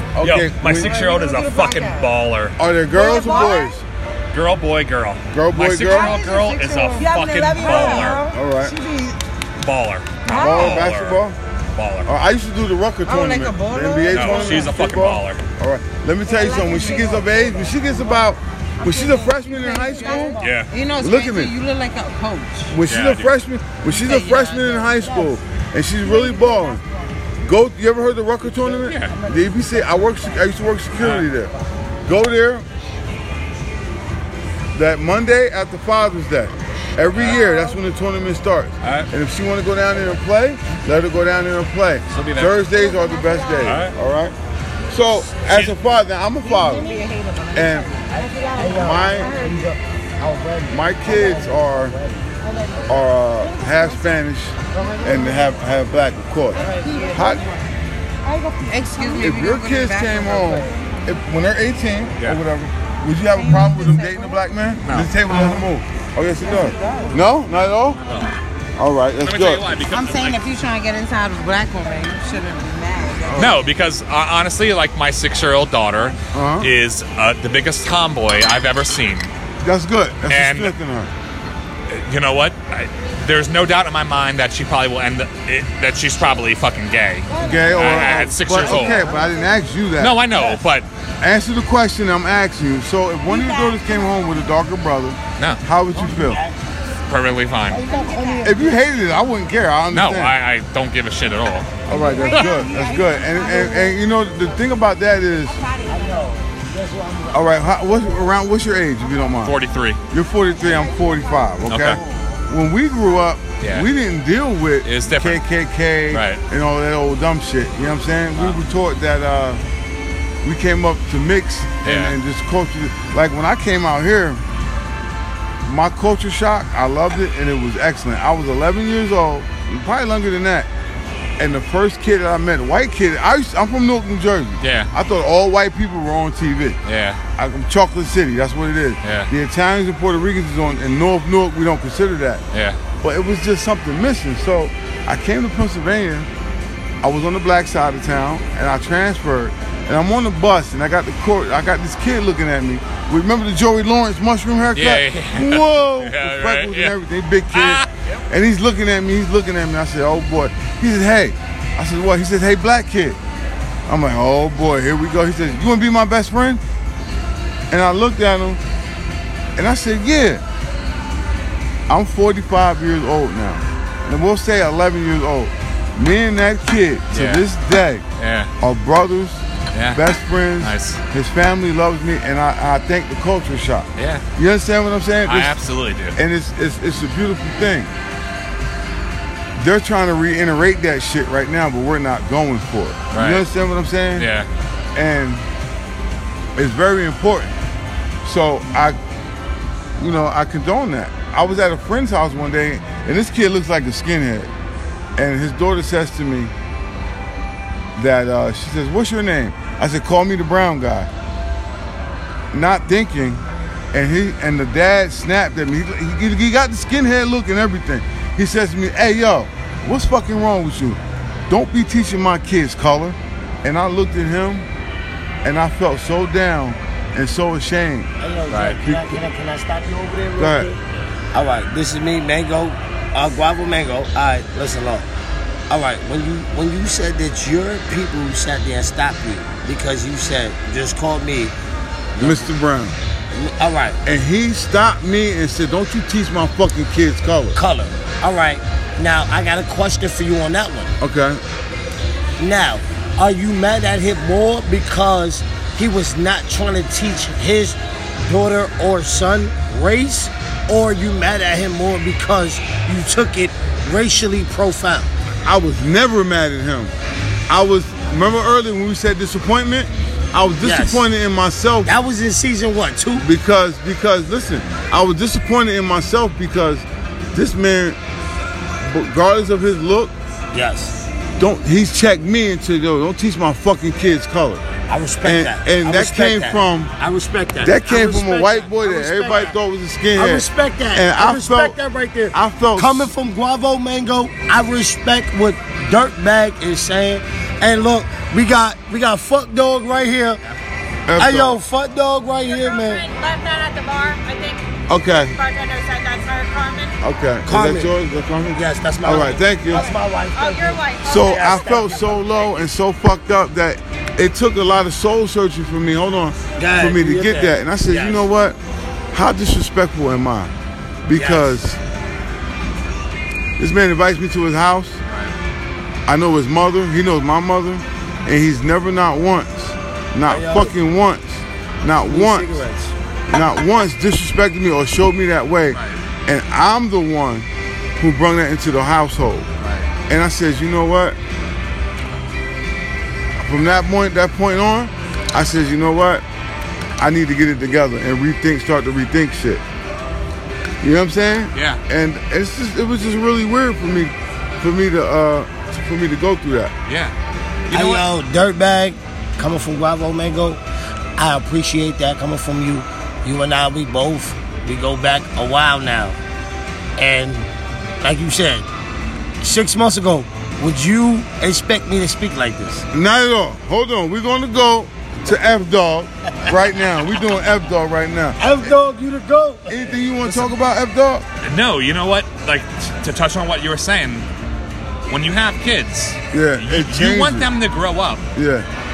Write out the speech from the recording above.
6. Okay. Yo, my we- six year old is a fucking baller. Are there girls or Why? boys? Girl, boy, girl. Girl, boy, my six year girl? old girl is a You have an Oh, fucking 11 year old baller. girl? All right. She be, Baller. Wow. Ball, Baller. Oh, basketball? Baller. Oh, I used to do the Rucker Oh, like tournament. a baller? the NBA No, tournament. she's a fucking football. baller. All right. Let me tell you something. When she gets of age, when she gets about, when she's a freshman in high school, Yeah. You know, it's Look at crazy. me. You look like a coach. when she's Yeah, I a do. freshman, when she's a Yeah, freshman in high school, and she's really balling. Go. You ever heard the Rucker tournament? Yeah. Uh-huh. The EPC. I work. I used to work security there. Go there. That Monday after Father's Day. Every year, that's when the tournament starts. Alright. And if she want to go down there and play, let her go down there and play. She'll be there. Thursdays are the best days. Alright. All right. So as a father, I'm a father, and my my kids are are uh, half Spanish and have have black, of course. How, Excuse me. if we your gotta go to the kids came bathroom. home, if, when they're 18 Yeah. or whatever, would you have a problem with them dating a black man? No. This table doesn't move. Oh yes, it does. No, not at all. All right, let's Let me go. tell you why. Because I'm saying like, if you trying to get inside of a black woman, you shouldn't be mad. No, because uh, honestly, like my six-year-old daughter Uh-huh. is uh, the biggest tomboy I've ever seen. That's good. That's And- and, strength in her. You know what? I, there's no doubt in my mind that she probably will end the, it, that she's probably fucking gay. Gay or I- I- at six but, years old. Okay, but I didn't ask you that. No, I know, but Answer the question I'm asking you. So, if one of your daughters came home with a darker brother, No. how would you feel? perfectly fine. If you hated it, I wouldn't care. I No, understand. I, I don't give a shit at all. All right, that's good. That's good. And, and, and you know the thing about that is, all right, how, what's around? What's your age, if you don't mind? Forty-three. You're 43. I'm 45. Okay. Okay. When we grew up, Yeah. we didn't deal with It's different. KKK Right. and all that old dumb shit. You know what I'm saying? We were taught that uh, we came up to mix and, Yeah. and just culture. Like when I came out here, my culture shock. I loved it and it was excellent. I was 11 years old, and probably longer than that. And the first kid that I met, white kid. I used, I'm from Newark, New Jersey. Yeah. I thought all white people were on TV. Yeah. I'm from Chocolate City. That's what it is. Yeah. The Italians and Puerto Ricans is on in North Newark. We don't consider that, Yeah. but it was just something missing. So I came to Pennsylvania. I was on the black side of town, and I transferred. And I'm on the bus, and I got the court. I got this kid looking at me. Remember the Joey Lawrence mushroom haircut? Yeah, yeah. Whoa! Yeah, With right, freckles yeah. and everything. Big kid. Ah, yep. And he's looking at me. He's looking at me. I said, "Oh boy." He said, "Hey." I said, "What?" He said, "Hey, black kid." I'm like, oh boy, here we go. He said, You wanna be my best friend? And I looked at him and I said, Yeah. I'm 45 years old now. And we'll say 11 years old. Me and that kid to Yeah. this day Yeah. are brothers, Yeah. best friends. Nice. His family loves me and I, I thank the culture shock. Yeah. You understand what I'm saying? I This- absolutely do. and it's, it's it's a beautiful thing. They're trying to reiterate that shit right now, but we're not going for it. Right. You understand what I'm saying? Yeah. and it's very important. So I, you know, I condone that. I was at a friend's house one day, and this kid looks like a skinhead, and his daughter says to me that uh, she says, "What's your name?" I said, "Call me the brown guy." Not thinking, and he and the dad snapped at me. He, he, he got the skinhead look and everything. He says to me, "Hey yo, what's fucking wrong with you? Don't be teaching my kids color." And I looked at him and I felt so down and so ashamed. Hello, Right. can, I, can, I, can I stop you over there real Go ahead. quick? All right, this is me, Mango, uh, Guava Mango. All right, listen up. All right, when you when you said that your people sat there and stopped you because you said just call me. Mr. Brown. All right, And he stopped me and said, Don't you teach my fucking kids color. color. All right, now I got a question for you on that one. Okay. Now, are you mad at him more because he was not trying to teach his daughter or son race, or you mad at him more because you took it racially profound? I was never mad at him. I was, remember earlier when we said disappointment? I was Yes. disappointed in myself That was in season what, two? because, because, listen, I was disappointed in myself because this man, regardless of his look, Yes. don't, he's checked me into, yo, don't teach my fucking kids color. I respect And- that. and I that respect came that. from- I respect that. That I came from a respect white boy I that respect everybody that. thought was a skinhead. I respect that. And I, felt respect that right there. I felt coming from Guavo Mango. I respect what Dirtbag is saying. And look, we got we got Fuck Dog right here. That's Hey yo, all. Fuck Dog right here, man. Left that at the bar, I think. Okay. Bartender said that's her, Carmen. Okay. Carmen. Is that yours? Is that Carmen? Yes, that's my. All wife. right, thank you. That's my wife. Oh, your wife. So Okay. I felt so low and so fucked up that it took a lot of soul searching for me. Hold on, God, for me you to get get that. that. And I said, Yes. you know what? How disrespectful am I? Because this man invites me to his house. I know his mother. He knows my mother, and he's never not once, not Hey, yo. fucking once, not once Cigarettes. not once disrespected me or showed me that way. And I'm the one who brought that into the household. And I says, you know what? From that point, that point on, I says, you know what? I need to get it together and rethink, start to rethink shit. You know what I'm saying? Yeah. And it's just, it was just really weird for me, for me to, uh, for me to go through that. Yeah. You Hey, know what? yo, Dirtbag, coming from Guavo Mango, I appreciate that coming from you. You and I, we both, we go back a while now. And like you said, six months ago, would you expect me to speak like this? Not at all. Hold on, we're gonna go to F Dog right now. We're doing F Dog right now. F Dog, you the GOAT. Anything you want to talk about, F Dog? No, you know what? Like t- to touch on what you were saying, when you have kids, Yeah, you- it you want changes. them to grow up Yeah,